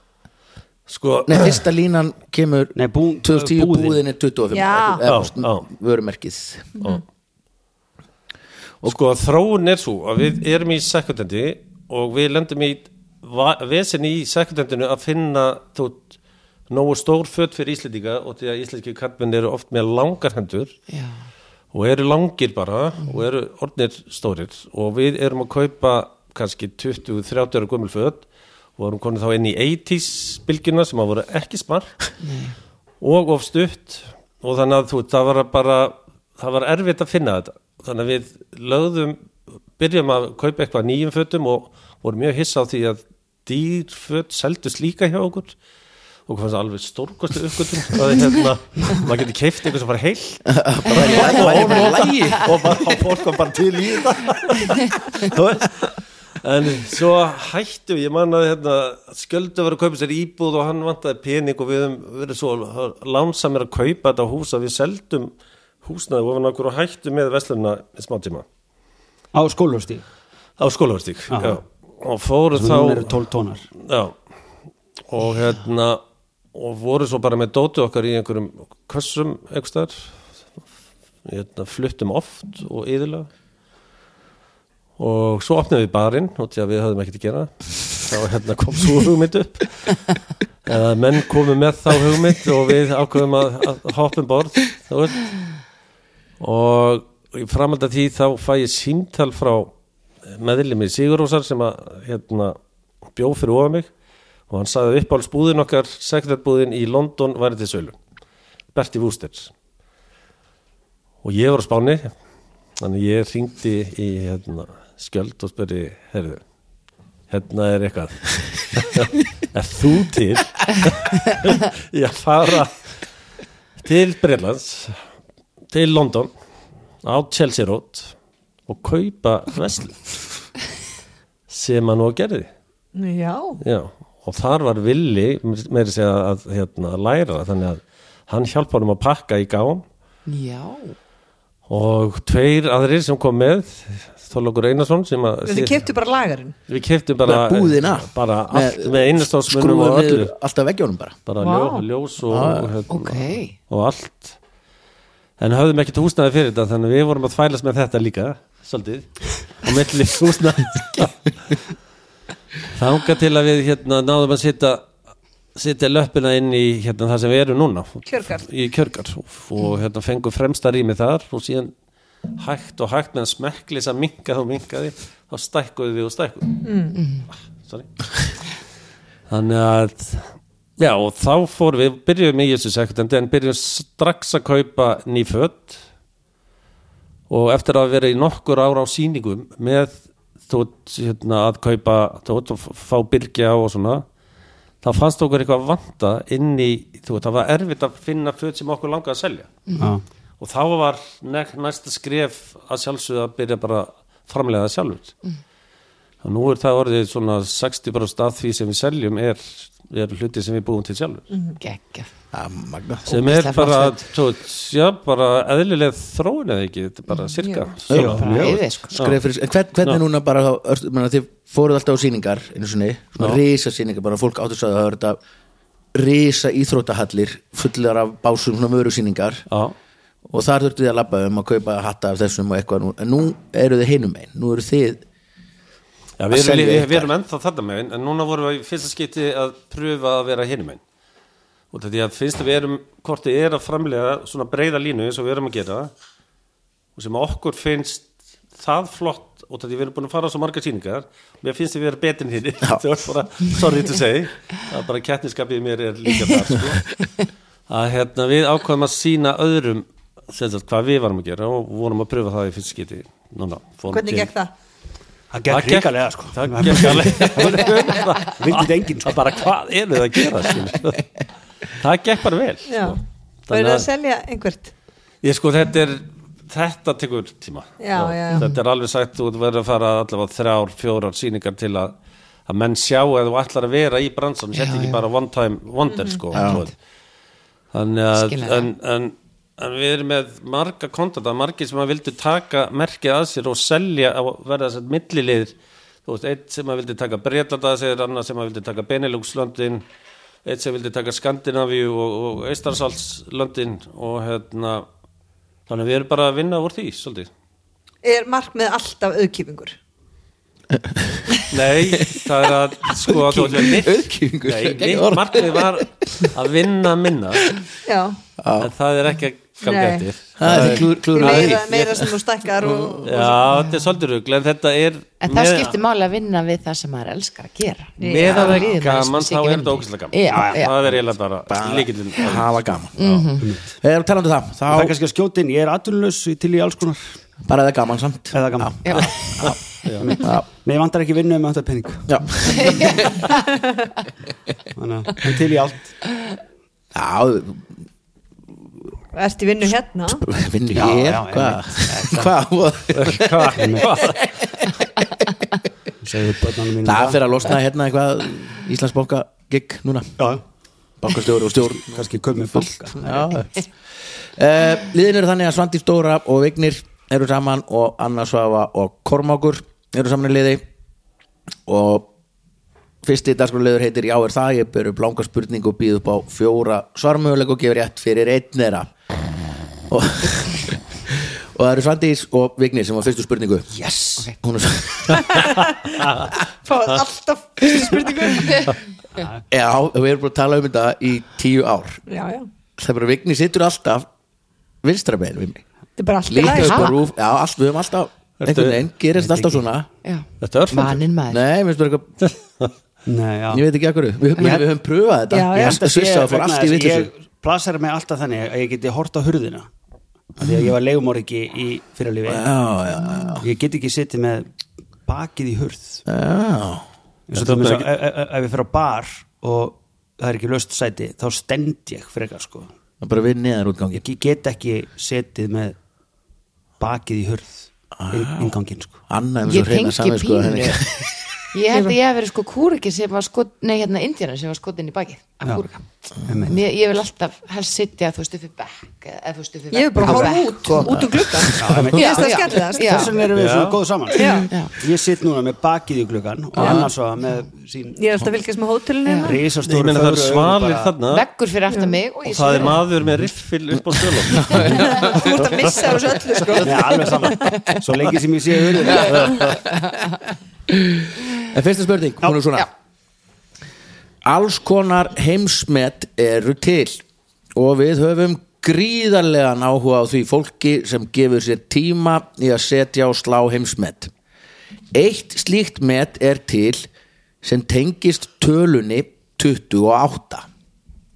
Sko, Nei, fyrsta línan kemur Nei, bú- 2010 búðin. búðin er 25 Já. eða, Já, svona, já. vörumerkið og sko þróun er svo að við erum í sekundendi og við lendum í va- vesen í sekundendinu að finna þú veist, nógu stór föt fyrir Íslendinga og því að íslenski karpin eru oft með langar hendur Já, og eru langir bara og eru orðnir stórir og við erum að kaupa kannski 20-30 ára gömul föt og erum konið þá inn í 80s bylgjuna sem að voru ekki smart og of stutt og þannig að þú, það var bara það var erfitt að finna þetta þannig að við lögðum byrjum að kaupa eitthvað nýjum fötum og vorum mjög hissa á því að dýr föt seldust líka hjá okkur og hvað fannst það alveg stórkostu uppgötum að hérna, maður getur keift eitthvað sem var heilt Það væri bara í lagi. og bara fólk kom bara til í þetta en svo hættu ég man að hérna, sköldu var að kaupa sér íbúð og hann vantaði pening og við höfum verið svo lánsamir að kaupa þetta hús að við seldum húsnaði ofan okkur og hættu með veslunna í smá tíma á skólaustíð á skólaverstík Já. og fóru þá þá eru 12 tónar Já og hérna og voru svo bara með dótið okkar í einhverjum kössum einhverstaðar hérna, fluttum oft og yðurlega og svo opnaði við barinn og því að við höfðum ekkert að gera þá hérna kom svo hugmynd upp eða menn komu með þá hugmynd og við ákveðum að, að hoppum borð þú veist. og í framhald að því þá fæ ég símtal frá meðlimi Sigurósar sem að hérna, bjó fyrir ofan mig og hann sagði upp alls búðin okkar sekundarbúðin í London væri til sölu Berti Wooster og ég var á Spáni þannig ég hringdi í hérna, skjöld og spurði herðu, hérna er eitthvað er þú til ég að fara til Breitlands til London á Chelsea Road og kaupa veslun sem hann og gerði já, Já, og þar var villi meiri segja að hérna, læra það, þannig að hann hjálpa honum að pakka í gáum já og tveir aðrir sem kom með Þorlokur Einarsson sem að þið keftu bara lagarinn við keftum bara, eh, Búðina bara allt með einastásmunum skrúfuð og öllu niður Alltaf veggjónum bara bara Vá. ljó, ljós og, og, hérna, ok og allt en höfðum ekkert húsnaði fyrir þetta þannig að við vorum að þvælast með þetta líka svolítið, á milli húsnaði þanga til að við hérna náðum að sitja sitja löppina inn í hérna það sem við erum núna Kjörgarð. í kjörgar og hérna fengum fremsta rými þar og síðan hægt og hægt meðan smekklis að minka og minkaði þá stækkuðu við og stækkuðu sorry þannig að já og þá fórum við, byrjuðum í þessu sekundandi en byrjuðum strax að kaupa ný föt og eftir að vera í nokkur ára á sýningum með þótt hérna, að kaupa þótt og fá byrgja og svona þá fannst okkur eitthvað vanta inn í, þú veit, það var erfitt að finna föt sem okkur langaði að selja og þá var nek- næsta skref að sjálfsögða að byrja bara að framlega það sjálfur og nú er það orðið svona 60% af því sem við seljum er eru hluti sem við búum til sjálfur Það geggja er Ah, magna sem er Mm. Ógeðslega bara, flott. svo, já, bara eðlileg þróun eða ekki, þetta er bara sirka Já. bara yfir sko Skref fyrir, en hvern, hvernig núna bara þá, örst- ég meina, þið fóruð alltaf á sýningar einu sinni, svona risa sýningar bara fólk áttu sagði að það var þetta risa íþróttahallir fullar af básum svona vöru sýningar Já, og þar þurftu þið að labba um að kaupa hatta af þessum og eitthvað nú, en nú eru þið hinum einn, nú eru þið já við, erum, selja við, ykkar. við erum ennþá þetta megin en núna vorum við í fyrsta skipti að pröfa að vera hinum megin og þetta ég finnst að við erum, hvort þið er að framlega svona breyða línu eins og við erum að gera og sem að okkur finnst það flott og þetta við erum búin að fara á svo marga sýningar mér finnst þið við erum betin hinn það var bara, sorry to say að bara kettniskapið í mér er líka það sko. að hérna, við ákvæðum að sína öðrum sem sagt, hvað við varum að gera og vorum að pröfa það í fyrst skipti núna, fórum Hvernig til- gekk það? það gekk ríkalega sko það gekk alveg vildi þetta enginn sko það bara hvað eru það að gera skilur? það gekk bara vel Já, sko. og þannig eru það að að selja einhvert ég sko þetta er þetta tekur tíma Já, Og já, já. þetta er alveg sagt þú verður að fara allavega þrjár, fjórar síningar til að að menn sjá að þú ætlar að vera í bransan þetta Já, ekki já. bara one time wonder sko tróð. þannig að Skilja það. en, en, en við erum með marga kontata, margir sem að vildu taka merkið að sér og selja að verða þess að milliliðir þú veist, einn sem að vildi taka Breitlanda að sér, annar sem að vildi taka Beneluxlöndin einn sem vildi taka Skandinavíu og, og Eistarsalslöndin og hérna þannig að við erum bara að vinna úr því svolítið er markmið alltaf auðkýfingur Nei, það er að sko að þú ætlum að Auðkýfingur, Nei, ekki mitt orð. markmið var að vinna minna já, en það er ekki að ganga Nei. eftir það er klúr, Því klúr meira, meira sem þú stækkar og, Já, þetta er svolítið rugl en þetta er en það skiptir máli að vinna við það sem maður elskar að gera með að það Líður er manni gaman þá sem er sé þetta ekki vinnu. ógæslega Já, gaman já. það er eiginlega bara líkillinn hafa gaman Mhm. Þegar við talandi um það, þá það er kannski að skjóta inn, ég er atvinnulegs til í alls konar bara það er gaman samt eða gaman Já. Já, Nei, ég vantar ekki vinnu með þetta pening já. Þannig að hann til í allt já ert í vinnu hérna vinnu Já, hér, já, hvað hvað, Segðu börnunum mínum það fyrir að losna hérna eitthvað Íslandsbanka gig núna Já, bankastjóri og stjórn kannski köp með fólk Já. Eh, liðin eru þannig að Svandi Stóra og Vignir eru saman og Anna Svafa og Kormákur eru saman í liði og fyrsti dagskráliður heitir Já er það, ég ber upp langa spurningu og býð upp á fjóra svarmöguleg og gefur rétt fyrir einn þeirra og, og það eru Svandís og Vignir sem var fyrstu spurningu yes! hún er fáið alltaf fyrstu spurningu Já, við erum búin að tala um þetta í tíu ár já, já, það er bara Vigni situr alltaf vinstra megin við mig þetta er bara allt í líka lagi. upp á Ha? rúf, já, allt, við höfum alltaf einhvern veginn, gerist alltaf svona Já. Þetta er örfandi. Vaninn maður nei, minnst bara eitthvað, Nei, já ég veit ekki akkur við, við, við höfum pröfað þetta, Já, já. ég held að held að svissa sé- það fór allt vegna í þess að vitlisum Ég plasar mig alltaf þannig að ég geti hort á hurðina Af Því að ég var leigumorgi í fyrirlífi já, já, Ég get ekki setið með bakið í hurð já Eins og Þetta það er með svo ef ef- ef ég fer á bar og það er ekki löst sæti þá stend ég frekar sko Það er bara við neðar útgangi Ég get ekki setið með bakið í hurð inn- innganginn sko Anna er með ég svo reyna tengi saman sko, pínu ég held að ég hef verið sko kúriki sem var skot nei hérna indjana sem var skotin í bakið af Já. kúrika Einmitt. Mér, ég vil alltaf helst sitja þú veist upp í bekk eða eða, þú veist upp í ég er bara á að horfa bekk út, út um gluggan einmitt. ég veist Já, það já. skelliðast Já. Þess vegna erum við Já. svona góð saman Já. Já. Ég sitt núna með bakið í gluggan og annars svo með sín ég er alltaf að fylgjast með hótelinu hérna. Ég risastóru meina það eru fögru augun svalir bara- þarna veggur fyrir aftan mig og og ég það er sit- maður með riffil upp á stjólum þú ert að missa þessu öllu sko Nei, alveg saman Svo lengi sem ég sé hurðina En fyrsta spurning, hún er svona Já. Alls konar heimsmet eru til og við höfum gríðarlega náhuga á því fólki sem gefur sér tíma í að setja og slá heimsmet. Eitt slíkt met er til sem tengist tölunni 28.